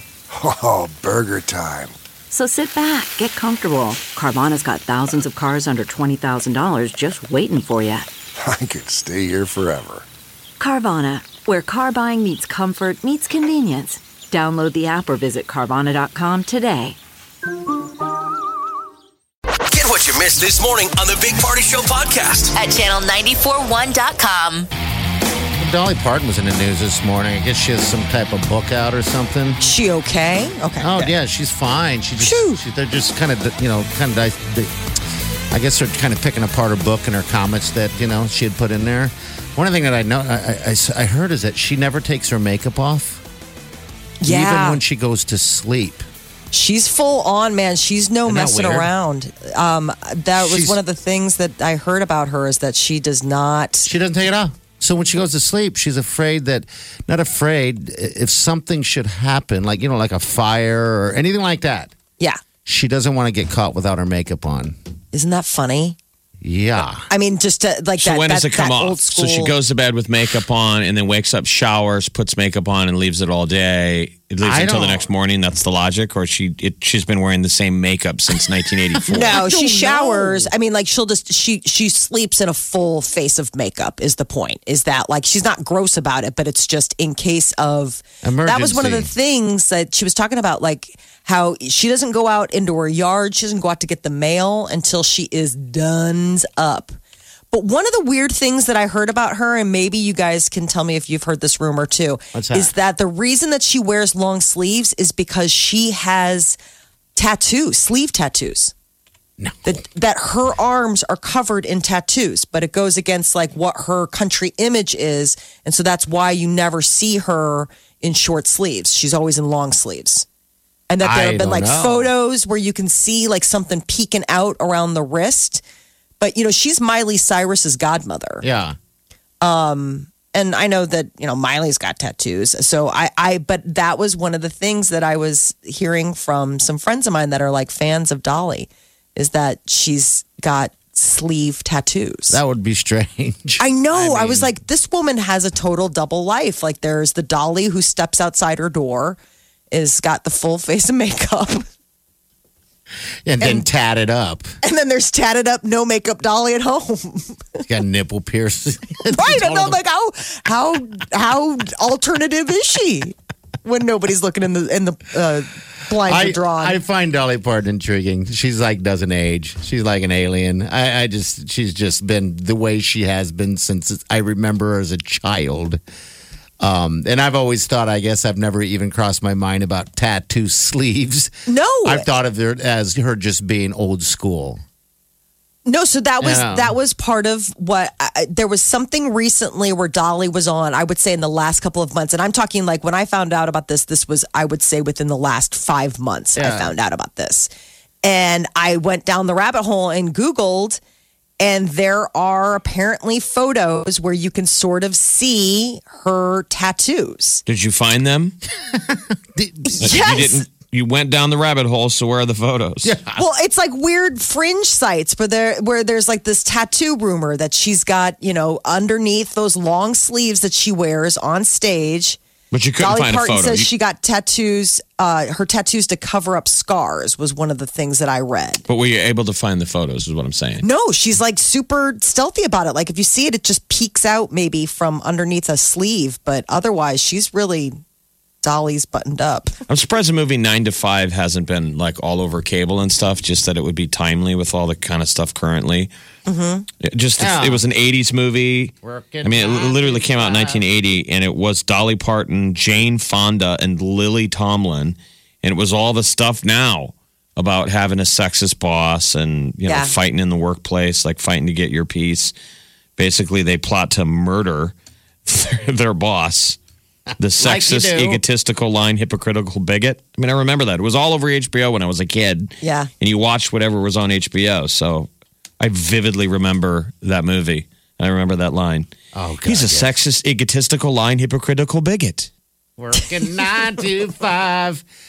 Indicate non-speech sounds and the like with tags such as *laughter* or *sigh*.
Oh, burger time. So sit back, get comfortable. Carvana's got thousands of cars under $20,000 just waiting for you. I could stay here forever. Carvana, where car buying meets comfort, meets convenience. Download the app or visit Carvana.com today. Get what you missed this morning on the Big Party Show podcast. at channel941.com. Dolly Parton was in the news this morning. I guess she has some type of book out or something. She okay? Okay. Oh yeah, she's fine. She Shoo. just she, they're just kind of you know kind of I guess they're kind of picking apart her book and her comments that you know she had put in there. One thing that I know I, I- I s- I heard is that she never takes her makeup off, even Yeah. when she goes to sleep. She's full on, man. She's no Isn't that messing weird? around. Um, that was She's- one of the things that I heard about her is that she does not. She doesn't take it off. So when she goes to sleep, she's afraid that, not afraid, i- if something should happen, like you know, like a fire or anything like that, Yeah. she doesn't want to get caught without her makeup on. Isn't that funny? Yeah. I mean, just to, like So that. when that, does it come that off? Old So school, she goes to bed with makeup on and then wakes up, showers, puts makeup on, and leaves it all day. It leaves I until the don't- next morning. That's the logic, or she it, she's been wearing the same *laughs* makeup since 1984. No, she showers. I mean, like she'll just she she sleeps in a full face of makeup. Is the point? Is that like she's not gross about it, but it's just in case of That was one of the things that she was talking about, like how she doesn't go out into her yard. She doesn't go out to get the mail until she is done up. But one of the weird things that I heard about her, and maybe you guys can tell me if you've heard this rumor too, What's is that? that the reason that she wears long sleeves is because she has tattoos, sleeve tattoos. That, that her arms are covered in tattoos, but it goes against like what her country image is, and so that's why you never see her in short sleeves. She's always in long sleeves, and that there I have don't been like know. photos where you can see like something peeking out around the wrist. But you know, she's Miley Cyrus's godmother Yeah. and I know that you know Miley's got tattoos, so I, I, but that was one of the things that I was hearing from some friends of mine that are like fans of Dolly, is that she's got sleeve tattoos. That would be strange. *laughs* I know. I, was like, this woman has a total double life. Like, there's the Dolly who steps outside her door, is got the full face of makeup, *laughs* and then tat it up. and then there's tatted up, no makeup Dolly at home. Got nipple piercing. *laughs* Right. And All I'm of them. like, how how how alternative is she when nobody's looking in the in the uh, blinds I, are drawn? I find Dolly Parton intriguing. She's like doesn't age. She's like an alien. I, I just she's just been the way she has been since I remember her as a child. Um, and I've always thought, I guess I've never even crossed my mind about tattoo *laughs* sleeves. no, I've thought of her as her just being old school. no. So that was Yeah. that was part of what I, I- there was something recently where Dolly was on. I would say in the last couple of months, and I'm talking like when I found out about this. This was I would say within the last five months. I Yeah. found out about this, and I went down the rabbit hole and Googled. And there are apparently photos where you can sort of see her tattoos. Did you find them? Like, Yes. You didn't. You went down the rabbit hole. So where are the photos? Yeah. Well, it's like weird fringe sites where there where there's like this tattoo rumor that she's got, you know, underneath those long sleeves that she wears on stage. But you couldn't Dolly find Parton a photo. says You- she got tattoos, uh, her tattoos to cover up scars was one of the things that I read. but were you able to find the photos? Is what I'm saying. No, she's like super stealthy about it. Like if you see it, it just peeks out maybe from underneath a sleeve, but otherwise she's really Dolly's buttoned up. I'm surprised the movie Nine to Five hasn't been like all over cable and stuff. Just that it would be timely with all the kind of stuff currently. Mm-hmm. It just Yeah. it was an '80s movie. Working I mean, it nine literally came out in 1980, and it was Dolly Parton, Jane Fonda, and Lily Tomlin, and it was all the stuff now about having a sexist boss and you know Yeah. fighting in the workplace, like fighting to get your piece. Basically, they plot to murder *laughs* their, their boss the Like you sexist, do. egotistical, line, hypocritical bigot. I mean, I remember that. It was all over HBO when I was a kid. Yeah. And you watched whatever was on HBO. So I vividly remember that movie. I remember that line. Oh, God, He's yes. a sexist, egotistical, line, hypocritical bigot. Working nine to five.